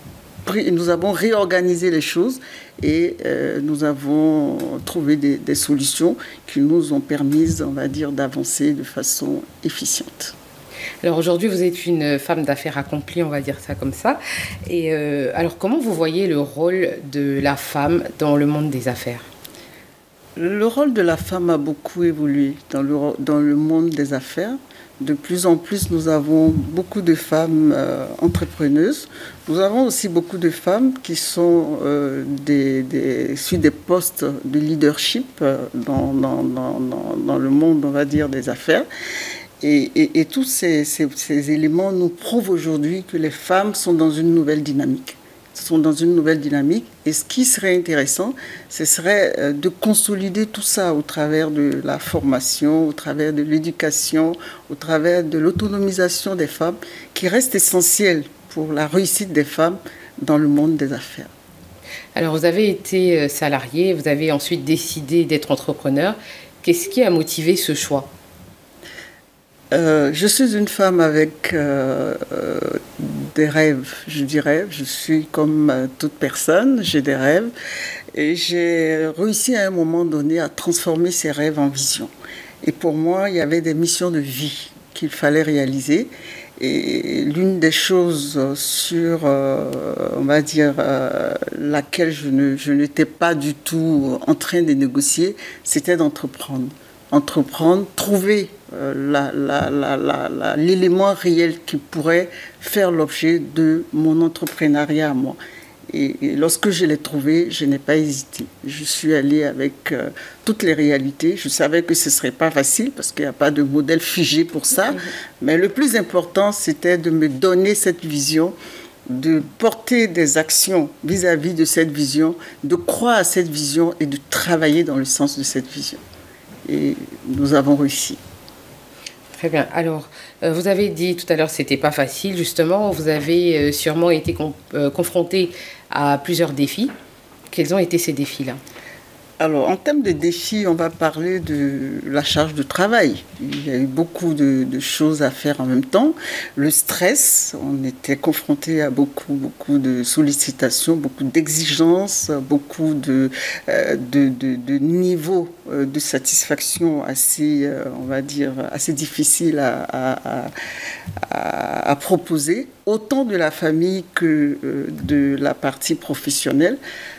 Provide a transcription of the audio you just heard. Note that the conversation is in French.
nous avons réorganisé les choses et euh, nous avons trouvé des, solutions qui nous ont permis, on va dire, d'avancer de façon efficiente. Alors aujourd'hui, vous êtes une femme d'affaires accomplie, on va dire ça comme ça. Et euh, alors, comment vous voyez le rôle de la femme dans le monde des affaires? Le rôle de la femme a beaucoup évolué dans le, dans le monde des affaires. De plus en plus, nous avons beaucoup de femmes euh, entrepreneuses. Nous avons aussi beaucoup de femmes qui sont euh, des, sur des postes de leadership euh, dans, le monde, on va dire, des affaires. Et, tous ces éléments nous prouvent aujourd'hui que les femmes sont dans une nouvelle dynamique sont dans une nouvelle dynamique. Et ce qui serait intéressant, ce serait euh, de consolider tout ça au travers de la formation, au travers de l'éducation, au travers de l'autonomisation des femmes, qui reste essentielle pour la réussite des femmes dans le monde des affaires. Alors, vous avez été euh, salarié, vous avez ensuite décidé d'être entrepreneur. Qu'est-ce qui a motivé ce choix? Euh, je suis une femme avec euh, euh, des rêves, je dirais. Je suis comme toute personne, j'ai des rêves. Et j'ai réussi à un moment donné à transformer ces rêves en vision. Et pour moi, il y avait des missions de vie qu'il fallait réaliser. Et l'une des choses sur, on va dire, laquelle je n'étais pas du tout en train de négocier, c'était d'entreprendre entreprendre, trouver euh, l'élément réel qui pourrait faire l'objet de mon entrepreneuriat à moi. Et, lorsque je l'ai trouvé, je n'ai pas hésité. Je suis allée avec euh, toutes les réalités. Je savais que ce ne serait pas facile parce qu'il n'y a pas de modèle figé pour ça. Mais le plus important, c'était de me donner cette vision de porter des actions vis à -vis de cette vision, de croire à cette vision et de travailler dans le sens de cette vision et nous avons réussi. Très bien. Alors, euh, vous avez dit tout à l'heure c'était pas facile, justement. Vous avez euh, sûrement été euh, confronté à plusieurs défis. Quels ont été ces défis-là? Alors, en termes de défis, on va parler de la charge de travail. Il y a eu beaucoup de, choses à faire en même temps. Le stress, on était confronté à beaucoup, beaucoup de sollicitations, beaucoup d'exigences, beaucoup de, euh, niveaux euh, de satisfaction assez, euh, on va dire, assez difficiles à proposer, autant de la famille que de la partie professionnelle.